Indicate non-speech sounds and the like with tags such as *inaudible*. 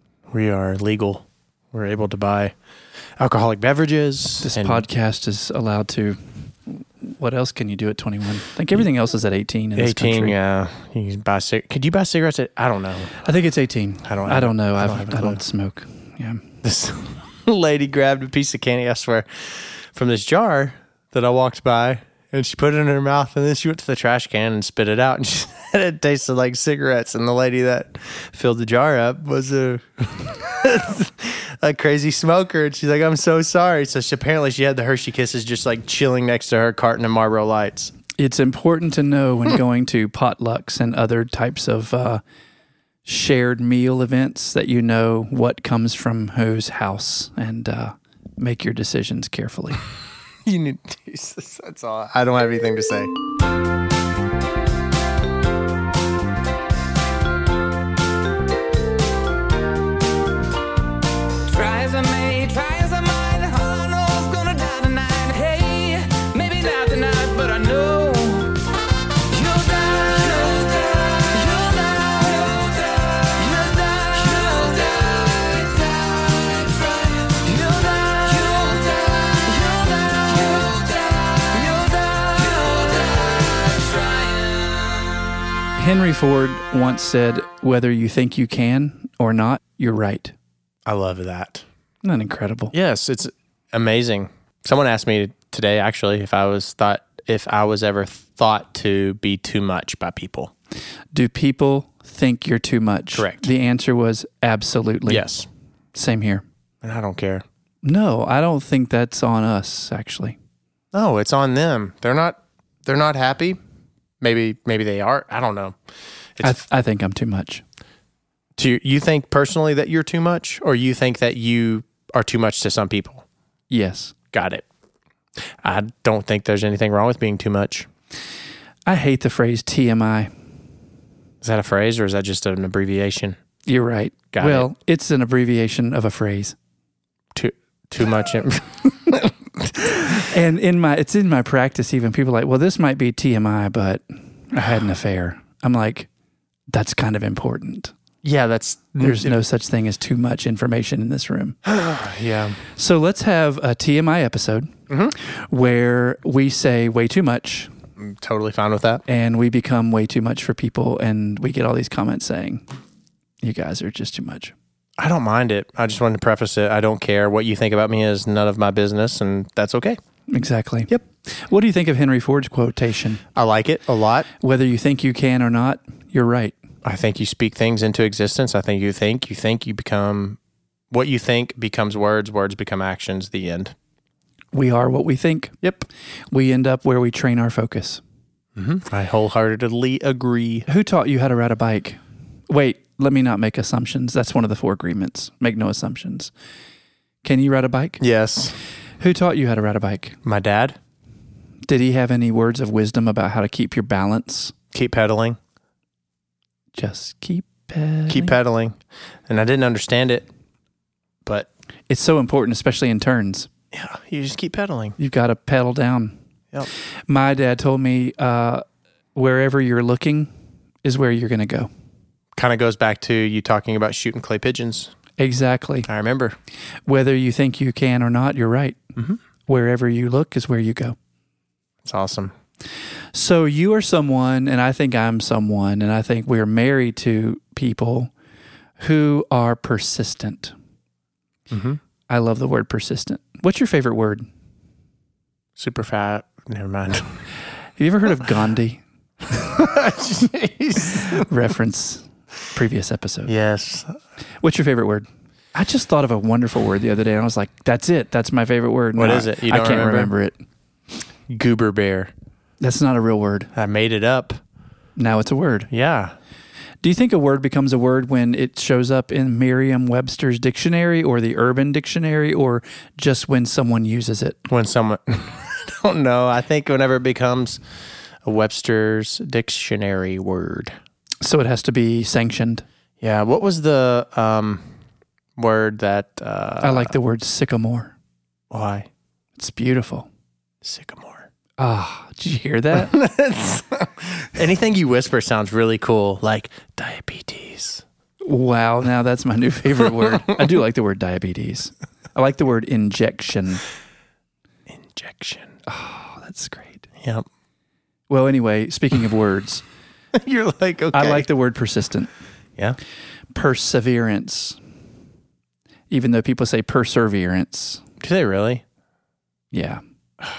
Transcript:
We are legal. We're able to buy alcoholic beverages. This and- podcast is allowed to. What else can you do at 21? I think everything else is at 18 in this 18, country. yeah. You can buy cig- Could you buy cigarettes at, I don't know. I think it's 18. I don't I don't know. I I don't don't, have I've, a I clue. don't smoke. Yeah. This *laughs* lady grabbed a piece of candy, I swear, from this jar that I walked by and she put it in her mouth and then she went to the trash can and spit it out and *laughs* she said it tasted like cigarettes. And the lady that filled the jar up was a, *laughs* a crazy smoker. And she's like, I'm so sorry. So she, apparently she had the Hershey Kisses just like chilling next to her carton of Marlboro Lights. *laughs* It's important to know when going to potlucks and other types of uh, shared meal events that you know what comes from whose house and uh, make your decisions carefully. You need Jesus. That's all. I don't have anything to say. Try as I may, try as I might, all I know is gonna die tonight. Hey, maybe not tonight, but I know you'll die. You'll die. You'll die. You'll die. You'll die. You'll die. You'll die. You'll die. You'll die. You'll die. You'll die. Henry Ford once said, Whether you think you can or not, you're right. I love that. Isn't that incredible? Yes, it's amazing. Someone asked me today actually if I was thought if I was ever thought to be too much by people. Do people think you're too much? Correct. The answer was absolutely. Yes. Same here. And I don't care. No, I don't think that's on us, actually. No, it's on them. They're not they're not happy. Maybe maybe they are. I don't know. I, It's I think I'm too much. to you think personally that you're too much or you think that you are too much to some people. Yes. Got it. I don't think there's anything wrong with being too much. I hate the phrase TMI. Is that a phrase or is that just an abbreviation? You're right. Got well, it's an abbreviation of a phrase. Too too much. *laughs* in- And in my it's in my practice even people are like, "Well, this might be TMI, but I had an affair." I'm like, "That's kind of important. yeah, that's There's no such thing as too much information in this room." yeah. So let's have a TMI episode where we say way too much totally fine with that. and we become way too much for people and we get all these comments saying you guys are just too much. I don't mind it. I just wanted to preface it. I don't care what you think about me is none of my business, and that's okay. Exactly. Yep. What do you think of Henry Ford's quotation? I like it a lot. Whether you think you can or not, you're right. I think you speak things into existence. I think you think, you think, you become what you think becomes words, words become actions, the end. We are what we think. Yep. We end up where we train our focus. I wholeheartedly agree. Who taught you how to ride a bike? Wait, let me not make assumptions. That's one of the four agreements. Make no assumptions. Can you ride a bike? Yes. Who taught you how to ride a bike? My dad, Did he have any words of wisdom about how to keep your balance? keep pedaling, Just keep pedaling. keep pedaling. And I didn't understand it, but It's so important, especially in turns. yeah, you just keep pedaling. You've got to pedal down. Yep. My dad told me uh, wherever you're looking is where you're going to go. Kind of goes back to you talking about shooting clay pigeons. Exactly. I remember. Whether you think you can or not, you're right. Wherever you look is where you go. It's awesome. So you are someone, and I think I'm someone, and I think we're married to people who are persistent. I love the word persistent. What's your favorite word? Super fat. Never *laughs* mind. Have you ever heard of Gandhi? Reference previous episode. yes. What's your favorite word? I just thought of a wonderful word the other day, and I was like, "That's it. That's my favorite word." What What is is it? You don't I can't remember? remember it. Goober bear. That's not a real word. I made it up. Now it's a word. Yeah. Do you think a word becomes a word when it shows up in Merriam Webster's dictionary or the Urban Dictionary or just when someone uses it? When someone, *laughs* I don't know. I think whenever it becomes a Webster's dictionary word. So it has to be sanctioned. Yeah. What was the um, word that? Uh, I like the word sycamore. why It's beautiful. sycamore. *laughs* Ah, did you hear that? Anything you whisper sounds really cool, like diabetes. wow, now that's my new favorite word. I do like the word diabetes. I like the word injection. Injection. Oh, that's great. Yep. Well, anyway, speaking of words, *laughs* You're like, okay. I like the word persistent. Yeah. Perseverance. Even though people say perseverance. Do they really? Yeah. *sighs*